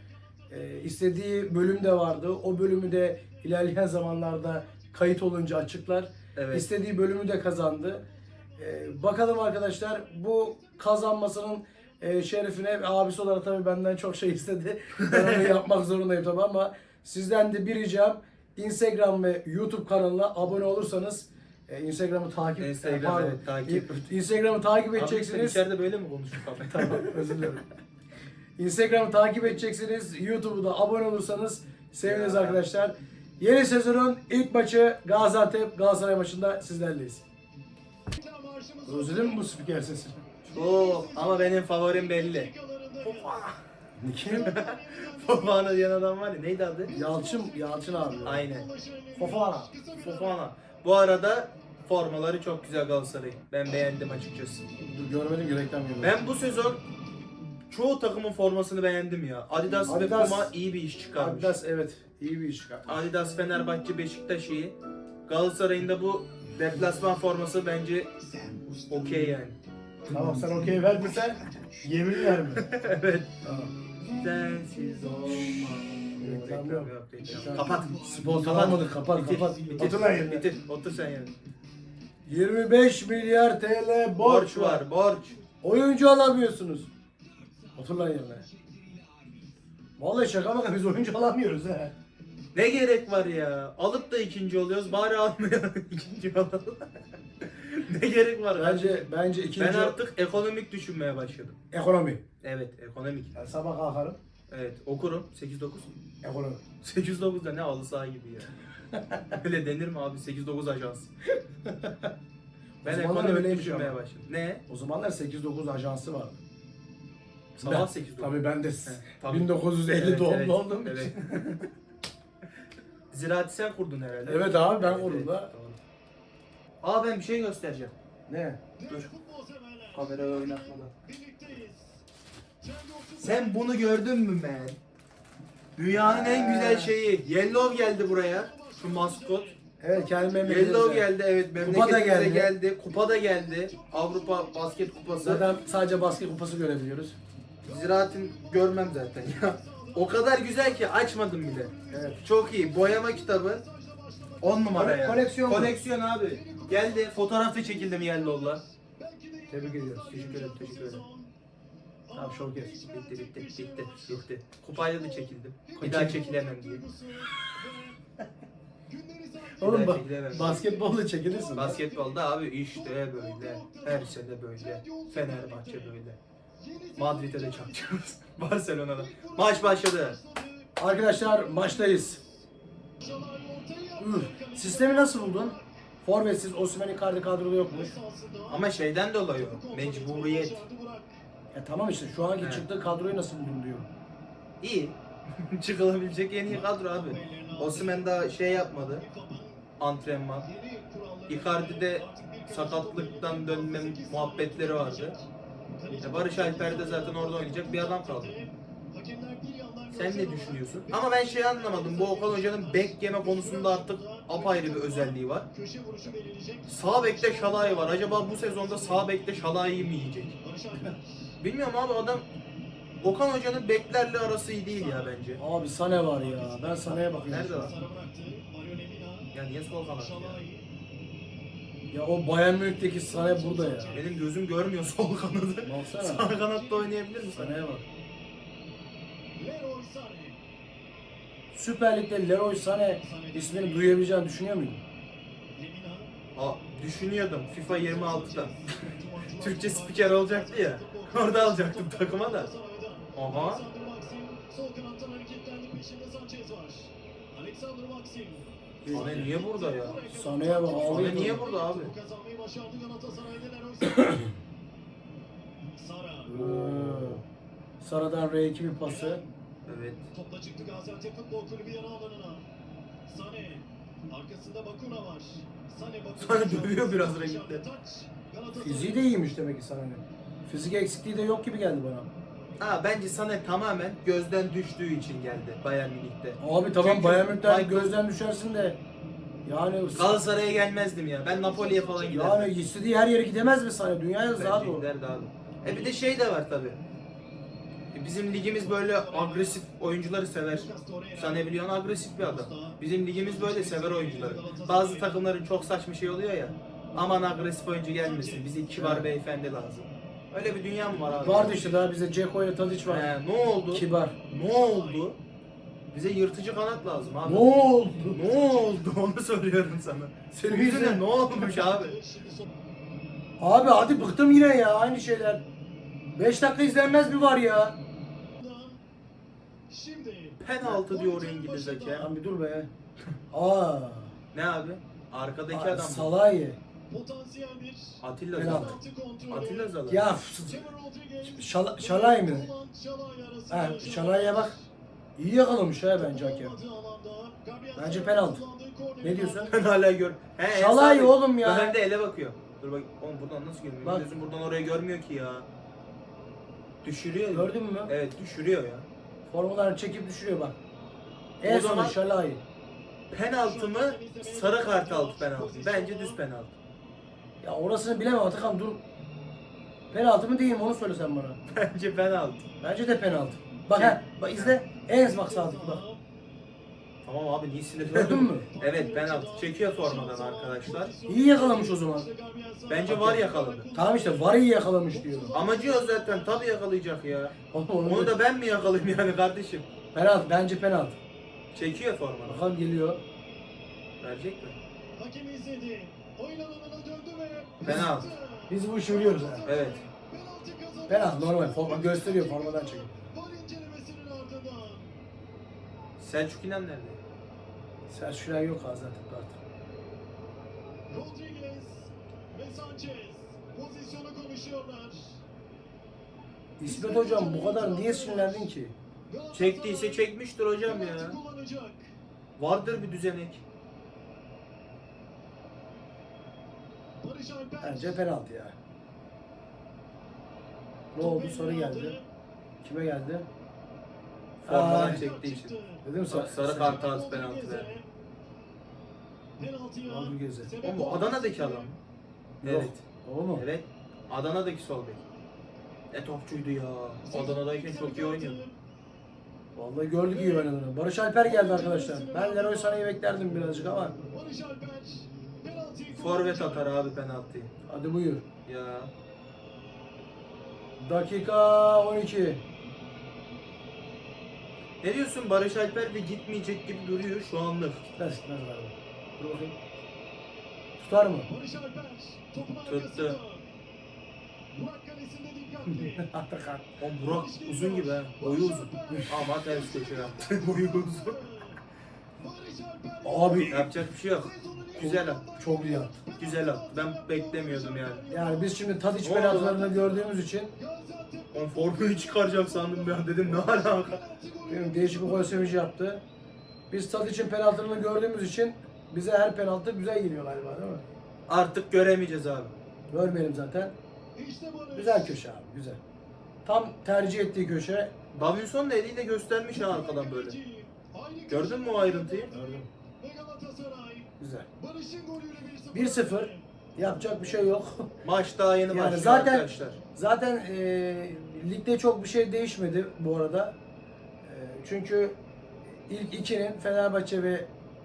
Ee, istediği bölüm de vardı. O bölümü de ilerleyen zamanlarda kayıt olunca açıklar. Evet. İstediği bölümü de kazandı. Ee, bakalım arkadaşlar bu kazanmasının e, şerefine abisi olarak tabii benden çok şey istedi. Ben onu yapmak zorundayım tabii ama sizden de bir ricam Instagram ve YouTube kanalına abone olursanız e, Instagram'ı takip Instagram, e, pardon, evet, takip. İ- Instagram'ı takip Abi sen edeceksiniz. içeride böyle mi konuştuk abi? tamam özür dilerim. Instagram'ı takip edeceksiniz. YouTube'u da abone olursanız seviniriz Ya. arkadaşlar. Yeni sezonun ilk maçı Gaziantep Galatasaray maçında sizlerleyiz. Özledin mi bu spiker sesini? Oo, ama benim favorim belli. Kim? Fofana diyen adam var ya neydi adı? Yalçın, Yalçın abi. Aynen. Fofana. Fofana. Bu arada formaları çok güzel Galatasaray'ın. Ben beğendim açıkçası. Dur, Görmedim reklam gibi. Ben bu sezon çoğu takımın formasını beğendim ya. Adidas, Adidas- ve Puma iyi bir iş çıkarmış. Adidas, Adidas evet iyi bir iş çıkartmış. Fenerbahçe, Beşiktaş iyi. Galatasaray'ın da bu deplasman forması bence okey yani. Tamam sen okey verdiysen yemin verme. evet. tamam. Sensiz olmam. Reklam yok. reklam. Kapat. Sponsor Kapat. almadık kapat Bitir, kapat. bitir, Otur lan yerine. bitir. Otur sen yerine. 25 milyar TL borç var. borç. Oyuncu alamıyorsunuz. Otur lan yerine. Vallahi şaka maka biz oyuncu alamıyoruz he. Ne gerek var ya? Alıp da ikinci oluyoruz. Bari almayalım ikinci olalım. ne gerek var? Bence bence ikinci ben artık ekonomik düşünmeye başladım. ekonomi. Evet, ekonomik. Yani sabah kalkarım. Evet, okurum 8-9. Ekonomi. 8-9 da ne halı saha gibi ya. Öyle denir mi abi 8-9 ajans? ben zamanlar ekonomik öyleymiş düşünmeye ama. başladım. Ne? O zamanlar 8-9 ajansı vardı. Sabah Ben- 8-9. Tabii ben de tabii. 1950 Evet, doğumlu evet, olduğum evet. için. Ziraati sen kurdun herhalde. Evet abi ben Evet, kurdum evet, da. Aa ben bir şey göstereceğim. Ne? Dur. Kamerayı oynatmadan. Sen bunu gördün mü men? Dünyanın en güzel şeyi. Yellow geldi buraya. Şu maskot. Evet kendi memleketimize. Yellow geldi evet Kupa da memleketimize geldi. geldi. Kupa da geldi. Avrupa Basket Kupası. Zaten sadece basket kupası görebiliyoruz. Ziraat'in görmem zaten ya. O kadar güzel ki açmadım bile. Evet. Çok iyi. Boyama kitabı. 10 numara ya. koleksiyon mu? Koleksiyon abi. Geldi. Fotoğrafta çekildim Yellow'la. Tebrik ediyoruz. Teşekkür ederim. Teşekkür ederim. Tamam showcase. Bitti bitti bitti bitti. Kupayla da çekildim. Bir daha çekilemem diye. Oğlum bak çekilemem. basketbolla çekilirsin. Basketbolda abi işte böyle. Her sene böyle. Fenerbahçe böyle. Madrid'e de çakacağız. Barcelona'da. Maç başladı. Arkadaşlar maçtayız. Sistemi nasıl buldun? Forvetsiz Osimhen Icardi kadroda yokmuş. Ama şeyden dolayı o. Mecburiyet. Ya tamam işte şu anki He. çıktığı kadroyu nasıl buldun diyor. İyi. Çıkılabilecek en iyi kadro abi. Osimhen daha şey yapmadı. Antrenman. Icardi'de sakatlıktan dönme muhabbetleri vardı. E Barış Alper de zaten orada oynayacak bir adam kaldı. Sen ne düşünüyorsun? Ama ben şey anlamadım. Bu Okan Hoca'nın bek yeme konusunda artık apayrı bir özelliği var. Sağ bekte Şalay var. Acaba bu sezonda sağ bekte Şalay'ı mı yiyecek? Bilmiyorum abi adam Okan Hoca'nın beklerle arası iyi değil ya bence. Abi Sane var ya. Ben Sane'ye bakıyorum. Nerede lan? Ya niye sol kanat ya? Ya o Bayern Münih'teki Sane burada ya. Benim gözüm görmüyor sol kanadı. Baksana. Sağ kanatta oynayabilir misin? Sane'ye bak. Süper Lig'de Leroy Sané ismini duyabileceğini düşünüyor muydun? Aa, düşünüyordum FIFA 26'da. Türkçe spiker olacaktı ya. Orada alacaktım takıma da. Aha. Sane niye burada ya? Sane'ye bak Sane ağlıyor. niye burada abi? Ee, Sara'dan R2 bir pası. Evet. Topla çıktı Gaziantep Futbol Kulübü yarı alanına. Sane. Arkasında Bakuna var. Sane Bakuna. Sane dövüyor biraz rakipleri. Fiziği de iyiymiş demek ki Sane'nin. Fizik eksikliği de yok gibi geldi bana. Ha bence Sane tamamen gözden düştüğü için geldi Bayern Münih'te. Abi tamam Çünkü Bayern Münih'ten Michael- gözden düşersin de yani Galatasaray'a gelmezdim ya. Ben Napoli'ye falan giderdim. yani istediği her yere gidemez mi Sane? Dünya yıldızı Bence abi o. giderdi abi. E bir de şey de var tabi. Bizim ligimiz böyle agresif oyuncuları sever. Sen ne biliyorsun agresif bir adam. Bizim ligimiz böyle sever oyuncuları. Bazı takımların çok saçma şey oluyor ya. Aman agresif oyuncu gelmesin. Bize kibar beyefendi lazım. Öyle bir dünya mı var abi? Vardı işte daha bize Ceko ile Tadic var. He, ne oldu? Kibar. Ne oldu? Bize yırtıcı kanat lazım abi. Ne oldu? Ne oldu? Onu soruyorum sana. Senin yüzüne ne olmuş abi? Abi hadi bıktım yine ya aynı şeyler. 5 dakika izlenmez mi var ya? Şimdi. Penaltı diyor İngiliz hakem. Lan bir dur be. Aa. Ne abi? Arkadaki Aa, adam. Salahi. Potansiyel bir Atilla Penaltı. Zala. penaltı kontrolü. Atilla Zala. Ya f- Cemil Rodriguez. Şala, Şalay mı? Şalay arasında Ha, yaşanan- Şalay'a bak. İyi yakalamış ha bence hakem. Olmadığı alanda Gabriel Bence Jesus penaltı. kullandığı Ne diyorsun? Ben hala gör. He, en Şalay oğlum ya. Ben de ele bakıyor. Dur bak. Oğlum buradan nasıl görmüyor? Bak. Gözüm buradan oraya görmüyor ki ya. Düşürüyor. Gördün mü? Evet düşürüyor ya. Formalarını çekip düşürüyor bak. O En zaman- Şalay. Penaltı mı? Sarı kart altı penaltı. Bence düz penaltı. Ya orasını bilemem Atakan dur. Penaltı mı değil mi onu söyle sen bana. Bence penaltı. Bence de penaltı. Bak ha, bak izle. En bak sağdaki bak. Tamam abi niye sinirli? Gördün mü? Evet penaltı. Çekiyor formadan arkadaşlar. İyi yakalamış o zaman. Bence var yakaladı. Tamam işte var iyi yakalamış diyorum. Amacı o zaten. Tabii yakalayacak ya. Oğlum onu Onu da ben mi yakalayayım yani kardeşim? Penaltı bence penaltı. Çekiyor formadan. Bakalım geliyor. Verecek mi? Hakem izledi. Oyun alanına döndü ve Penaltı. Biz bu işi biliyoruz ha. Evet. penaltı kazandı. Penaltı normal. Forma gösteriyor formadan çekiyor. Var incelemesinin ardından. Selçuk İnan nerede? Falan yok zaten artık. Rodriguez ve Sanchez pozisyonu konuşuyorlar. İsmet hocam bu kadar niye sinirlendin ki? Çektiyse çekmiştir hocam ya. kullanacak. Vardır bir düzenek. Bence penaltı ya. Ne oldu? Soru geldi. Kime geldi? Formadan çektiği için. Dedim Sarı, sarı kart ağzı penaltı. Rodriguez'e. olan Adana'daki adam. Evet. O mu? Evet. Adana'daki sol bek. Ne topçuydu ya. Adana'dayken çok iyi oynuyordu. Vallahi gördük iyi oynadığını. Barış Alper geldi arkadaşlar. Ben Leroy Sané'yi beklerdim birazcık ama. Barış Alper penaltıyı Forvet atar abi penaltıyı. Hadi buyur. Ya. Dakika 12. Ne diyorsun Barış Alper de gitmeyecek gibi duruyor şu anlık. Gitmez gitmez galiba. Dur bakayım. Tutar mı? Tuttu. Burak kalesinde dikkatli. Atakan. O Burak uzun gibi ha. Boyu uzun. Ama ters köşe yaptı. Boyu uzun. Abi Yapacak bir şey yok. Güzel at. çok iyi attı. Güzel at. Ben beklemiyordum yani. Yani biz şimdi Tadiç oldu penaltılarını gördüğümüz için On formayı çıkaracak sandım ben dedim ne alaka. benim değişik bir gol sevinci yaptı. Biz Tadiç'in penaltılarını gördüğümüz için bize her penaltı güzel geliyor galiba değil mi? Artık göremeyeceğiz abi. Görmeyelim zaten. Güzel köşe abi güzel. Tam tercih ettiği köşe. Davinson da eliyle göstermiş ha arkadan böyle. Gördün mü o ayrıntıyı? Gördüm. Güzel. Barış'ın golüyle 1-0. 1-0. Yapacak bir şey yok. Maç daha yeni Yani başlıyor zaten- arkadaşlar. Zaten e, ligde çok bir şey değişmedi bu arada. E, çünkü ilk ikinin Fenerbahçe ve